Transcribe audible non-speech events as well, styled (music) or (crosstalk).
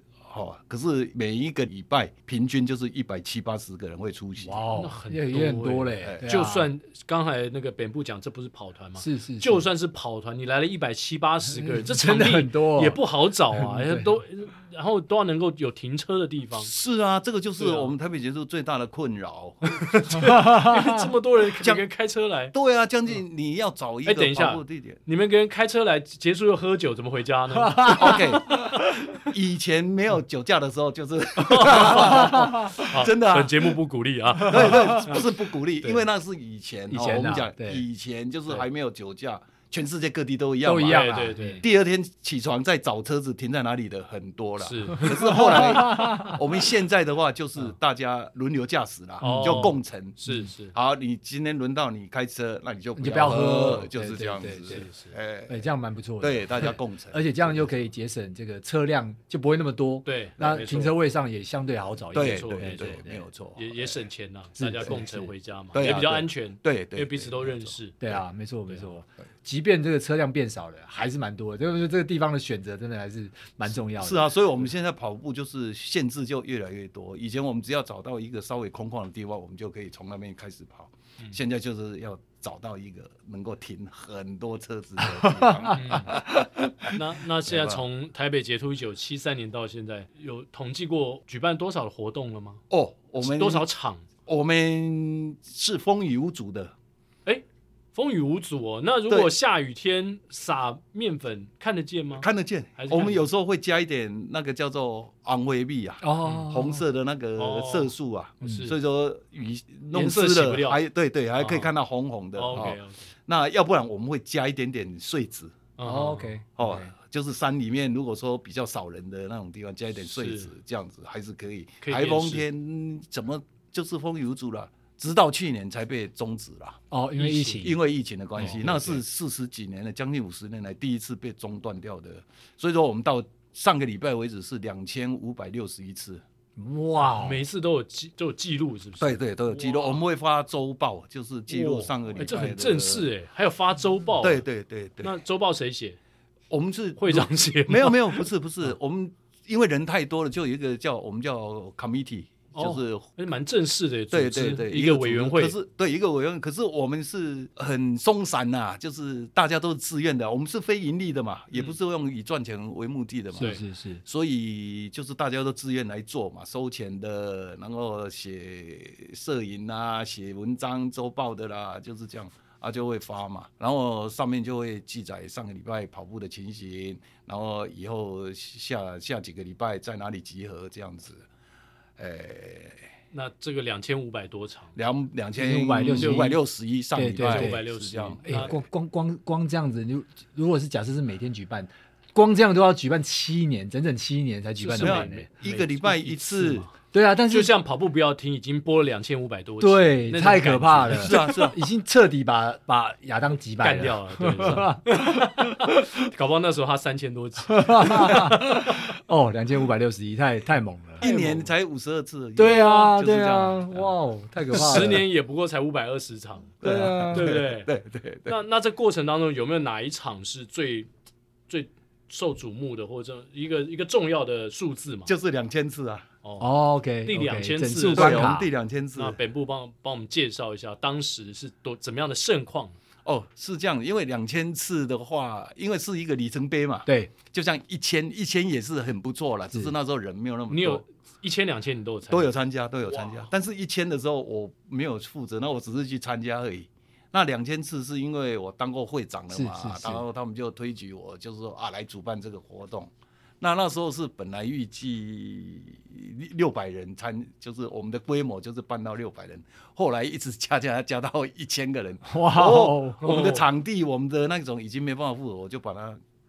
哦，可是每一个礼拜平均就是一百七八十个人会出席。哇那哦，很也也很多多欸嘞，对啊就算刚才那个本部讲，这不是跑团吗？是是，嗯就是算 (laughs) 是跑团，你来了一百七八十个人，这真场的地很多哦也不好找啊，对都然后都要能够有停车的地 (laughs) 方，是啊，这个就是对啊我们台北结束最大的困扰。 (laughs) 因为这么多人，你们开车来，对啊，将近你要找一哎等一个下跑步地点。你们跟人开车来结束又喝酒，怎么回 (laughs) 家呢？啊 OK，以前没有酒驾的时候，就是 (laughs) 啊真的啊本节目不鼓励 (laughs) 啊。对对，不是不鼓励，对因为那是以前，以哦前啊我们讲对以前就是对还没有酒驾，全世界各地都一样嘛，都一样对啊，对对第二天起床再找车子停在哪里的很多了，是嗯可是后 (laughs) 来我们现在的话就是大家轮流驾驶啦哦，就共乘。嗯是是好，你今天轮到你开车，那你就你就不要喝喝，就是这样子对对对。是，哎，哎，这样蛮不错的，对，大家共乘。而且这样就可以节省这个车辆，就不会那么多。，对，那没错停车位上也相对好找一对点。错没对错对，没有错。也也省钱呐，是大家是共乘是回家嘛，对啊也比较对安全，对因对，为彼此都认识。识。对啊，没错没错对。即便这个车辆变少了，还是蛮多的。就是这个地方的选择，真的还是蛮重要的。是啊，所以我们现在跑步就是限制就越来越多。以前我们只要找到一个稍微空旷的地方，我们就可以从那边开始跑。现在就是要找到一个能够停很多车子的地方。 (laughs) 那那现在从台北捷途一九七三年到现在，有统计过举办多少的活动了吗？哦，我们多少？场？我们是风雨无阻的。哎，风雨无阻哦。那如果对下雨天撒面粉，看得见吗？看得见还是看得，见我们有时候会加一点那个叫做昂灰蜜啊，哦，红色的那个哦色素啊，是所以说雨弄颜湿色洗不掉了，还对对，还可以哦嗯看到红红的。 OK 哦那要不然我们会加一点点碎纸，哦，OK，哦 OK，就是山里面如果说比较少人的那种地方，加一点碎是纸这样子还是可以。可以台辨风识天嗯怎么就是风雨无阻了？直到去年才被终止了，哦，因为疫疫情情，因为疫情的关系，哦那 OK 是四十几年了，将近五十年来第一次被中断掉的。所以说我们到上个礼拜为止是两千五百六十一次，哇，哦哦每一次都有记都有记录，是不是？对对都有记录，哇我们会发周报，就是记录上个礼哎拜这很的正式哎，还有发周报。对，对对对，那周报谁写？我们是会长写吗？嗯没有没有，不是不是，我们因为人太多了，就有一个叫我们叫 committee，、哦就是 (laughs) 哎，蛮正式的，对组织对对一个委员会可。是对一个委员，可是我们是很松散呐、就是大家都是自愿的，我们是非盈利的嘛，也嗯不是用以赚钱为目的的嘛。对是是，所以就是大家都自愿来做嘛，收钱的，然后写摄影啊，写文章、周报的啦，就是这样啊，就会发嘛。然后上面就会记载上个礼拜跑步的情形，然后以后下下几个礼拜在哪里集合这样子。呃，那这个两千五百多场，两两千2561五百六十一上礼拜对对对是这样，哎那，光光光光这样子，你就如果是假设是每天举办，光这样都要举办七年，整整七年才举办是得没有完呢。一个礼拜一次，对啊，但是就像跑步不要停，已经播了两千五百多集，对那，种太可怕了，感觉是啊是 (laughs) 啊，已经彻底把把亚当击干败了。掉了，对，是 (laughs) 搞不好那时候他三千多集， (laughs) 哦，两千五百六十一，太太猛了。一年才五十二次而已，对啊，就是对这样啊，哇，哦，太可怕了。十，年也不过才五百二十场，对啊，对不对？对对对。那那这过程当中有没有哪一场是最最受瞩目的，或者一个一个重要的数字嘛？就是两千次啊，哦，哦，OK，第 OK， 2000整次数对关我们卡，第两千次那本部帮帮我们介绍一下当时是多怎么样的盛况？哦，是这样，因为两千次的话，因为是一个里程碑嘛，对，就像一千，一千也是很不错了，只是那时候人没有那哦么多，你有一千两千你都有参加都有参加，都有参加哇，但是一千的时候我没有负责，那我只是去参加而已。那两千次是因为我当过会长了嘛，是是是然后他们就推举我，就是说啊来主办这个活动。那那时候是本来预计六百人参，就是我们的规模就是办到六百人，后来一直加加加到一千个人，哇哦哦，， (laughs) 我们的场地，我们的那种已经没办法复合，我就把它